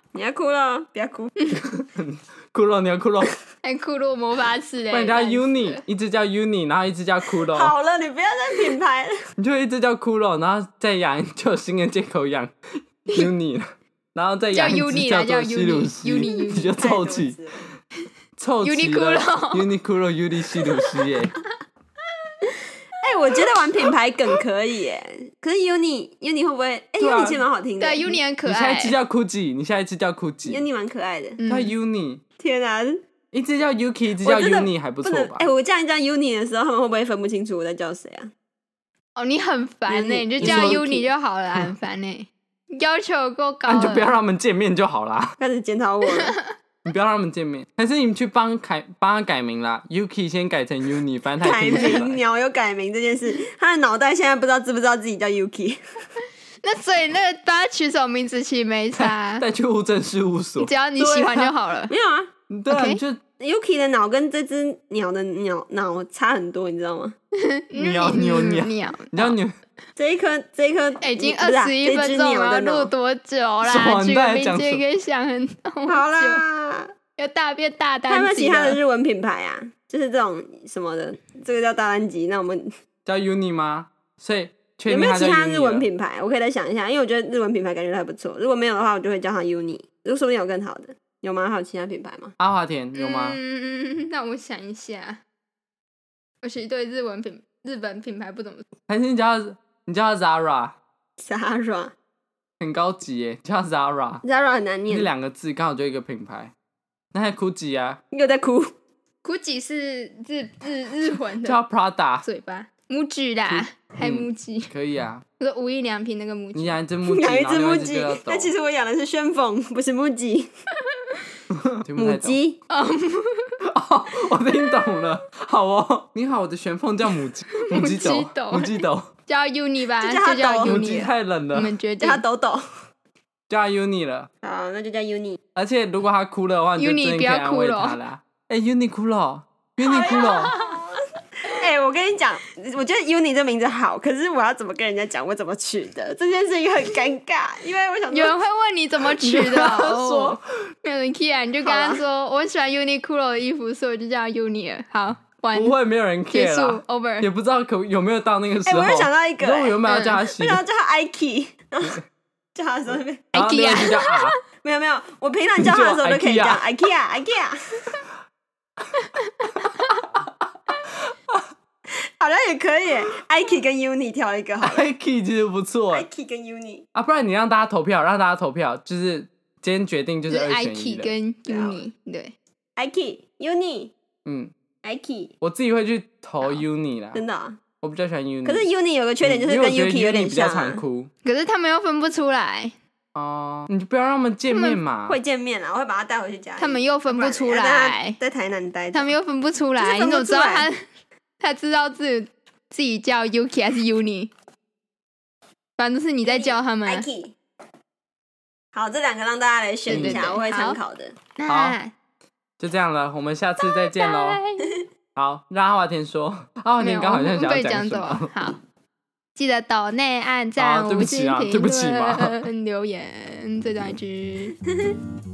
你要哭了，不要哦哭。哭了你要哭了，还骷髅魔法师嘞，不然你叫烂死 Uni，了一只叫 Uni，然后一只叫骷髅。好了，你不要再品 牌了。你就一直叫骷髅，然后再养就有新的借 口养 uni 了，然后再养叫一 uni 只啦叫做叫西鲁 uni，西， uni，uni 你就太凑多齐字了凑齐了 uni 骷髅 uni 西鲁西 耶，哎、我觉得玩品牌梗可以耶、可是 Uni Uni 会不会？哎、对啊 Uni 其实蛮好听的、对，Uni 很可你下爱一，只叫 Gucci，你下一只叫 Gucci， Uni 蛮可爱的。嗯叫 uni，天啊，一只叫 Yuki，一只我叫真的 uni 还不不错能！吧哎、？我这样叫 Uni 的时候，他们会不会分不清楚我在叫谁啊？哦，你很烦呢， Uni，你就你叫说 Uni 就好了，很烦呢，要求够高 那啊了，呃你就不要让他们见面就好啦， 开始检讨我了。你不要让他们见面，还是你去帮改帮他改名啦，Yuki 先改成 uni，反正他改也听不出名， 来。鸟有改名这件事，他的脑袋现在不知道知不知道自己叫 Yuki。那所以那个帮他取什么名字其实没 差，再去物证事务所，只要你喜欢对啊就好 了。没有啊对啊， OK 你就，Yuki 的脑跟这只鸟的鸟脑差很多，你知道吗？喵嗯喵 喵喵。你知道你这一颗这一颗哎已经不二是啊十一这分只钟，鸟了，的录脑。多久什啦？么举你个到底名讲字什也么可以想很多。好，啦，要大便大还有没单有机其他的了。日文品牌啊？就是这种什么的，这个叫大单集。那我们叫 Uni 吗？所以确有定没有它其叫他 Uni 啊日文了品牌？我可以再想一下，因为我觉得日文品牌感觉还不错。如果没有的话，我就会叫它 Uni。如果说不定有更好的，有吗？还有其他品牌吗？阿华田有吗？嗯，让我想一下。我其实对日文品日本品牌不怎么，还是你叫它你叫它 Zara， Zara 很高级耶，叫它 Zara， Zara 很难这念，两个字刚好就一个品牌。那还 Gucci 啊，又在哭。估计是日日日文叫的它 Prada 嘴巴母鸡啦，还母鸡。可以啊。嗯我说无印良品那个母你鸡，养一只木鸡，养一然后只另木外一只鸡就叫，但其实我养的是旋风，不是木鸡，斗听不母太懂。鸡。哦， 我听懂了，好哦。你好，我的玄凤叫 母鸡，母鸡斗母鸡斗，母鸡斗，叫 Uni 吧，就叫它就叫抖母 Uni 鸡了。太冷你了，们决叫定它。抖抖。叫它 Uni 了。好，那就叫 Uni。而且如果它哭了的话，你就真的 Uni，不可以要安哭慰了它啦。哎，Uni 哭了，Uni 哭了。哦哎、我跟你讲，我觉得 Uni 这名字好，可是我要怎么跟人家讲我怎么取的？这件事情很尴尬，因为我想有啊说，人会问你怎么取 的哦说，没有人 key 啊，你就跟他说我很喜欢 Uniqlo 的衣服，所以我就叫 Uni 了。好，完不会没有人结 care 束啦，也 over。不知道可有没有到那个时候。哎我又想到一个嗯你知道我原本要叫 他我西，想要叫他 Ike，然后叫他的时候没然后另外一个叫啊，没有没有，我平常叫啊他的时候都可以就这样 IKEA ，IKEA IKEA，好像也可以耶，Ike 跟 Uni 挑一个好了 Nike 其实不错，Ike 跟 Uni，啊，不然你让大家投票，让大家投票，就是今天决定就就是是二选一啊 Ike 的。跟 Uni 对， Ike Uni 嗯， Ike，我自己会去投 Uni 啦，真的啊、我比较喜欢 Uni。可是 Uni 有个缺点就是嗯因为跟我觉得 Yuki 有点比较像、常啊，哭可是他们又分不出哎来，哦，你就不要让他们见面嘛。会见面啊，我会把他带回去家里。他们又分不出哎然让来他，在台南待着。他们又分不出来，就是分你怎么不知出道来他他知道自己自己叫 Yuki 还是 Uni？反正是你在叫他们啊。 Ike，好，这两个让大家来选一对对下，对我会好参考的。那就这样了，我们下次再见喽。拜好，让阿华田说，阿华没田有，刚好我像们想被要讲 什讲走了么。好。记得抖内按赞、啊对五不起星啊评对不起嘛论、 留言，最短一句。